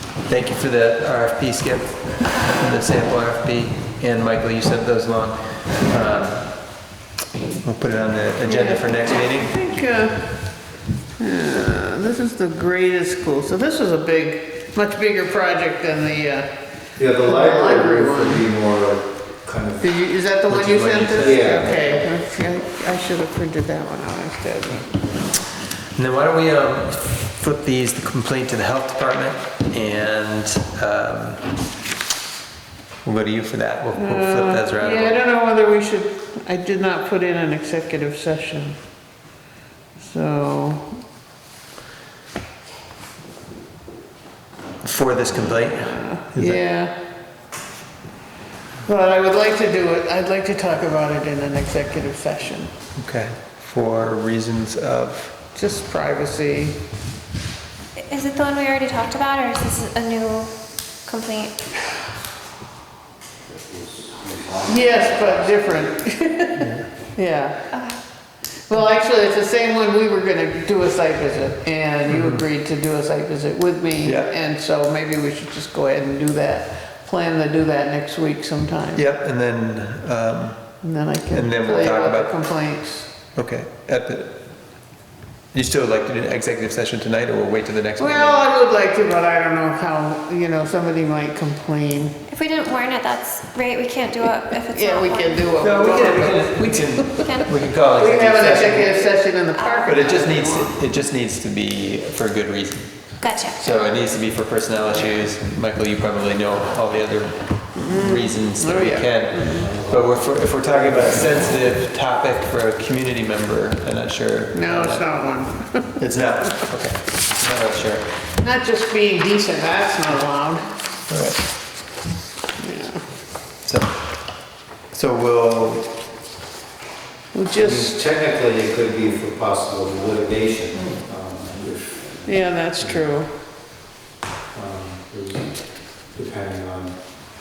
Thank you for the RFP, Skip, and the sample RFP, and Michael, you sent those along. Um, We'll put it on the agenda for next meeting. I think, uh, yeah, this is the graded school, so this is a big, much bigger project than the, uh, Yeah, the library library would be more like kind of, did you, is that the one Which you is what you sent us? said. Yeah. Okay, I should have printed that one out instead. And then why don't we um, flip these, the complaint to the health department, and um, we'll go to you for that. We'll we'll flip those around. Yeah, I don't know whether we should, I did not put in an executive session. So, For this complaint? Is that- yeah. But I would like to do it, I'd like to talk about it in an executive session, Okay, for reasons of? just privacy. Is it the one we already talked about, or is this a new complaint? Yes, but different. Yeah. Well, actually, it's the same one, we were gonna do a site visit, and you agreed to do a site visit with me. Mm-hmm. Yeah. And so maybe we should just go ahead and do that, plan to do that next week sometime. Yep, and then, um, And then I can And then we'll play talk out the about- complaints. okay, at the, you still like to do an executive session tonight, or we'll wait till the next meeting? Well, I would like to, but I don't know how, you know, somebody might complain. If we didn't warn it, that's right, we can't do it if it's Yeah, not we warned. can do it. No, we can, we can, we can, we can call an We have an executive session. executive session in the park. But it just needs, to- it just needs to be for a good reason. Gotcha. So it needs to be for personnel issues. Michael, you probably know all the other Mm-hmm. reasons that Oh, we yeah. can. But if we're, if we're talking about a sensitive topic for a community member, I'm not sure. No, it's not one. It's not, okay. I'm not sure. Not just being decent, that's not allowed. All right. So, so we'll, We I mean, just, technically it could be for possible litigation. um, if, yeah, that's true. um, Depending on